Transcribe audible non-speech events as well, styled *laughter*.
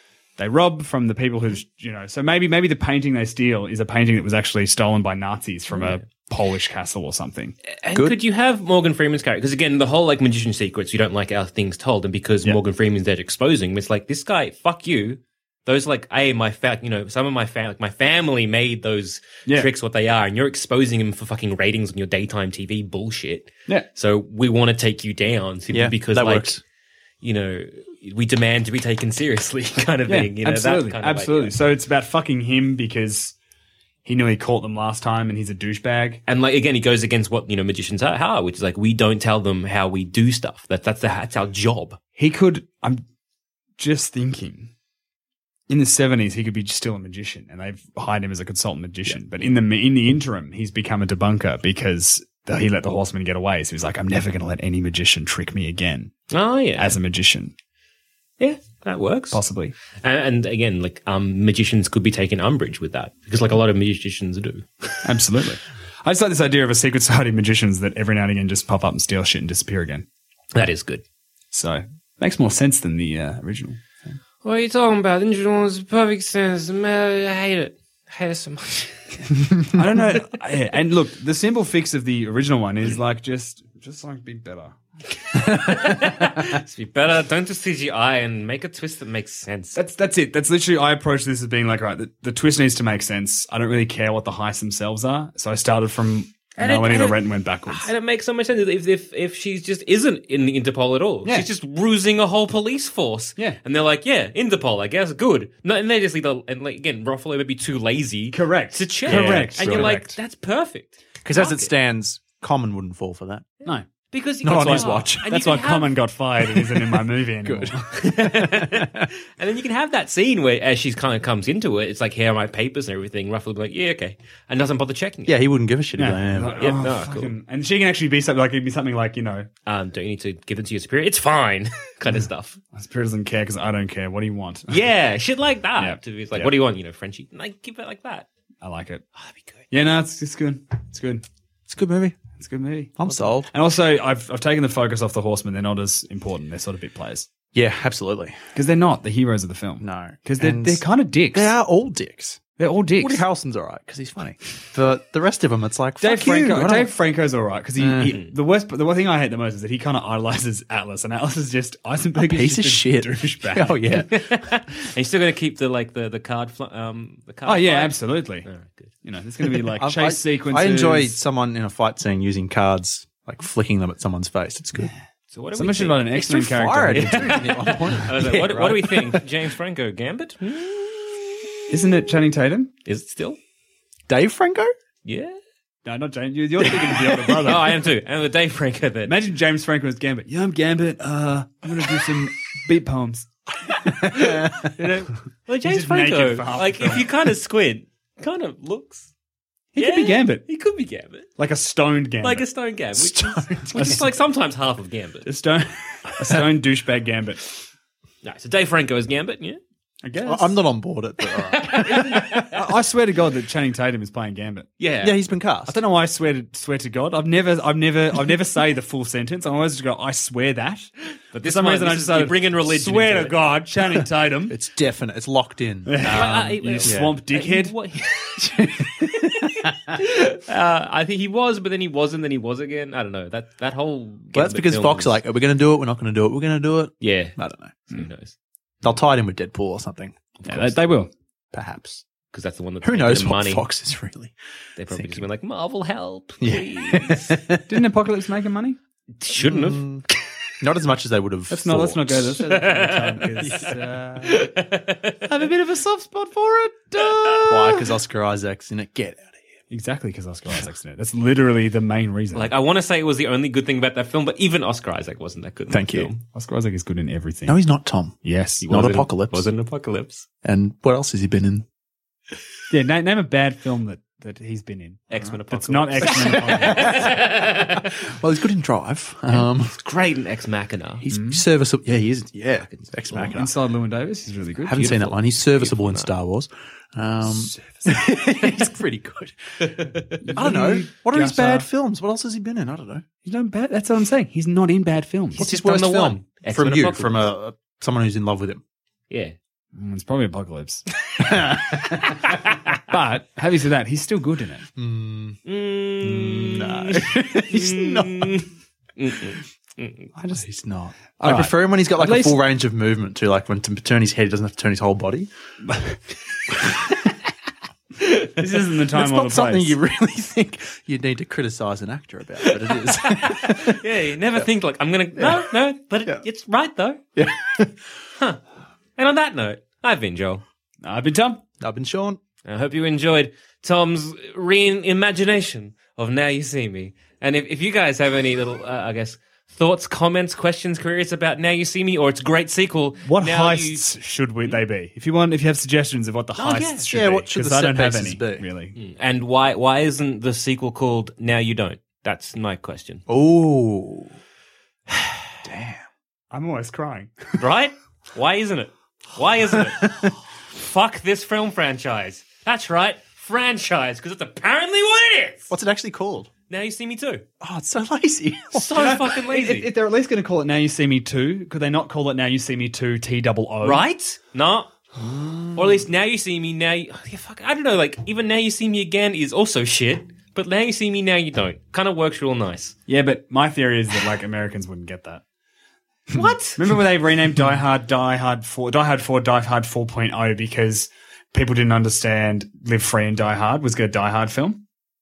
They rob from the people who's you know. So maybe maybe the painting they steal is a painting that was actually stolen by Nazis from a Polish castle or something. And could you have Morgan Freeman's character? Because again, the whole like magician secrets, you don't like our things told, and because Morgan Freeman's there exposing, 'em, it's like this guy, fuck you. Those like, hey, my fa- you know, some of my family, my family made those Yeah. tricks what they are, and you're exposing him for fucking ratings on your daytime TV bullshit. Yeah. So we want to take you down simply Yeah, because that like, works. you know, we demand to be taken seriously, *laughs* kind of thing. You know, that absolutely, kind of absolutely. idea. so it's about fucking him because he knew he caught them last time, and he's a douchebag. And like again, he goes against what you know magicians are, how, which is like we don't tell them how we do stuff. That that's the, that's our job. he could i'm just thinking in the 70s he could be still a magician and they've hired him as a consultant magician but in the in the interim he's become a debunker because the, he let the horseman get away so he's like i'm never going to let any magician trick me again Oh yeah, as a magician Yeah, that works. possibly And, and again, like um, magicians could be taking umbrage with that because, like, a lot of magicians do. absolutely i just like this idea of a secret society of magicians that every now and again just pop up and steal shit and disappear again That is good. so makes more sense than the uh, original What are you talking about? Individual is perfect sense. Man, I hate it. I hate it so *laughs* much. i don't know Yeah, and look the simple fix of the original one is like just just like be better It'd be better. Don't do CGI and make a twist that makes sense. That's that's it. That's literally I approached this as being like, right, the, the twist needs to make sense. I don't really care what the heists themselves are, so I started from And it- no one in and a it- rent and went backwards. and it makes so much sense if if, if she just isn't in the Interpol at all. Yeah. She's just rusing a whole police force. Yeah. And they're like, yeah, Interpol, I guess, good. No, and they just leave the, and like, again, Ruffalo may be too lazy Correct. to check. Correct. And you're like, Correct. that's perfect. Because as Fuck it stands, Common wouldn't fall for that. no, Because not on That's his why- watch. and you That's can why have- Common got fired and isn't in *laughs* my movie anymore. And then you can have that scene where, as she kind of comes into it, it's like, here are my papers and everything. Ruffalo will be like, yeah, okay. And doesn't bother checking it. Yeah, he wouldn't give a shit. Yeah. about him. Like, Yeah, oh, no, cool. fucking- And she can actually be something like it'd be something like you know, Um, don't you need to give it to your superior? It's fine. *laughs* *laughs* kind of stuff. my spirit doesn't care because I don't care. What do you want? Yeah, shit like that. Yeah. To be like, Yeah. what do you want? You know, Frenchie? Like, give it *laughs* like that. *laughs* I like it. Oh, That'd be good. Yeah, no, it's it's good. It's good. It's a good movie. It's a good movie. I'm sold. And also, I've I've taken the focus off the horsemen. They're not as important. They're sort of bit players Yeah, absolutely. because they're not the heroes of the film. No. because they're And they're kind of dicks. They are all dicks. They're all dicks. Woody Harrelson's all right because he's funny. But the rest of them, it's like Dave fuck you, I Franco. don't- Dave Franco's all right because he, Mm. he- the worst. The one thing I hate the most is that he kind of idolizes Atlas, and Atlas is just Eisenberg is piece of just a shit. douchebag. *laughs* Oh yeah. And you're still going to keep the like the the card. Fl- um, the card. *laughs* Oh yeah, fight? absolutely. All right, good. You know, there's going to be like *laughs* I've- chase I- sequences. I enjoy someone in a fight scene using cards, like flicking them at someone's face. It's good. So what do we Someone should think? write an excellent character. *laughs* *laughs* I was like, what, what do we think? James Franco Gambit? Hmm? Isn't it Channing Tatum? Is it still? Dave Franco? Yeah. No, not James. you- You're thinking of the older brother. *laughs* Oh, I am too. And with Dave Franco *laughs* then. Imagine James Franco as Gambit. Yeah, I'm Gambit. Uh, I'm going to do *laughs* some beat poems. You know, Well, James just naked Franco, for half like the if film. you kind of squint, kind of looks. he could be Yeah, Gambit, He could be Gambit. like a stoned Gambit, Like a stone Gambit. Which, Is, which is Stone- like sometimes half of Gambit. a stone, *laughs* a stone douchebag Gambit. No, so Dave Franco is Gambit, yeah? I guess. I- I'm not on board it. But all *laughs* right. I I swear to God that Channing Tatum is playing Gambit. Yeah. yeah, he's been cast. I don't know why I swear to swear to God. I've never, I've never, I've never say the full sentence. I always just go, I swear that. But For this some one, reason, this I is- just started you bring in religion Swear into to it. God, Channing *laughs* Tatum, Um, It's definite. It's locked in. Like, you uh, swamp uh, he dickhead. wa- uh, I think he was, but then he wasn't, then he was again. I don't know. That that whole. Well, that's Gambit because film Fox is- are like, are we going to do it? We're not going to do it. We're going to do it. Yeah. I don't know. Who knows? They'll tie it in with Deadpool or something, Yeah, they, they will. perhaps. Because that's the one that Who knows the what money. Fox is really? They probably just been like, Marvel help. *laughs* Didn't Apocalypse make him money? Shouldn't have. Mm. *laughs* Not as much as they would have. Let's not. Let's not go there. *laughs* Let's not go there. 'Cause, uh, I have a bit of a soft spot for it. Uh, Why? Because Oscar Isaac's in it. Get out of here. Exactly, because Oscar Isaac's in it. That's literally the main reason. Like I want to say it was the only good thing about that film, but even Oscar Isaac wasn't that good. In Thank that you. Film. Oscar Isaac is good in everything. No, he's not Tom. yes, he Not was in- Apocalypse. Was it an *laughs* apocalypse? And what else has he been in? Yeah, name, name a bad film that that he's been in. X Men That's Apocalypse. not X *laughs* Men. Well, he's good in Drive. Um, Great in Ex Machina. he's serviceable. Yeah, he is. Yeah, Ex Machina. Inside Lewin Davis is really good. Haven't seen that one. He's serviceable in Star Wars. Um, he's pretty good. I don't know. What are his Gutter. bad films? What else has he been in? I don't know. He's not bad. That's what I'm saying. He's not in bad films. What's his just done worst the film? one. X-Men From you, Apocalypse. from a, a- someone who's in love with him. Yeah. Mm, it's probably *laughs* Apocalypse. but having said that, he's still good in it. Mm. *laughs* he's not. I just He's not. I All right. prefer him when he's got like At a full least- range of movement too. Like when to turn his head, he doesn't have to turn his whole body. this isn't the time That's or not the something place. you really *laughs* think you'd need to criticize an actor about, but it *laughs* is. Yeah. You never think like I'm gonna. No, no. But it, it's right though. Yeah. *laughs* huh. And on that note, I've been Joel. I've been Tom. I've been Sean. I hope you enjoyed Tom's reimagination of Now You See Me. And if, if you guys have any little, uh, I guess, thoughts, comments, questions, queries about Now You See Me or its great sequel, What Now You- heists should we, they be? If you want, if you have suggestions of Oh, what the heists yeah. should Yeah, be, what should 'cause the I don't set have any pieces be? really. And why why isn't the sequel called Now You Don't? That's my question. Oh, I'm almost crying. Right? why isn't it? Why isn't it? Fuck this film franchise. That's right, franchise, because it's apparently what it is. what's it actually called? Now you see me too. Oh, it's so lazy. So fucking lazy. If, if they're at least going to call it "Now You See Me Too," could they not call it "Now You See Me Too" T double O? Right? No. Or at least now you see me, now you. oh, Yeah, fuck, I don't know, like, even now you see me again is also shit, but now you see me, now you don't. Kind of works real nice. Yeah, but my theory is that like Americans wouldn't get that. What? Remember when they renamed Die Hard, Die Hard 4, Die Hard 4, Die Hard 4.0 because people didn't understand Live Free and Die Hard was going to Die Hard film?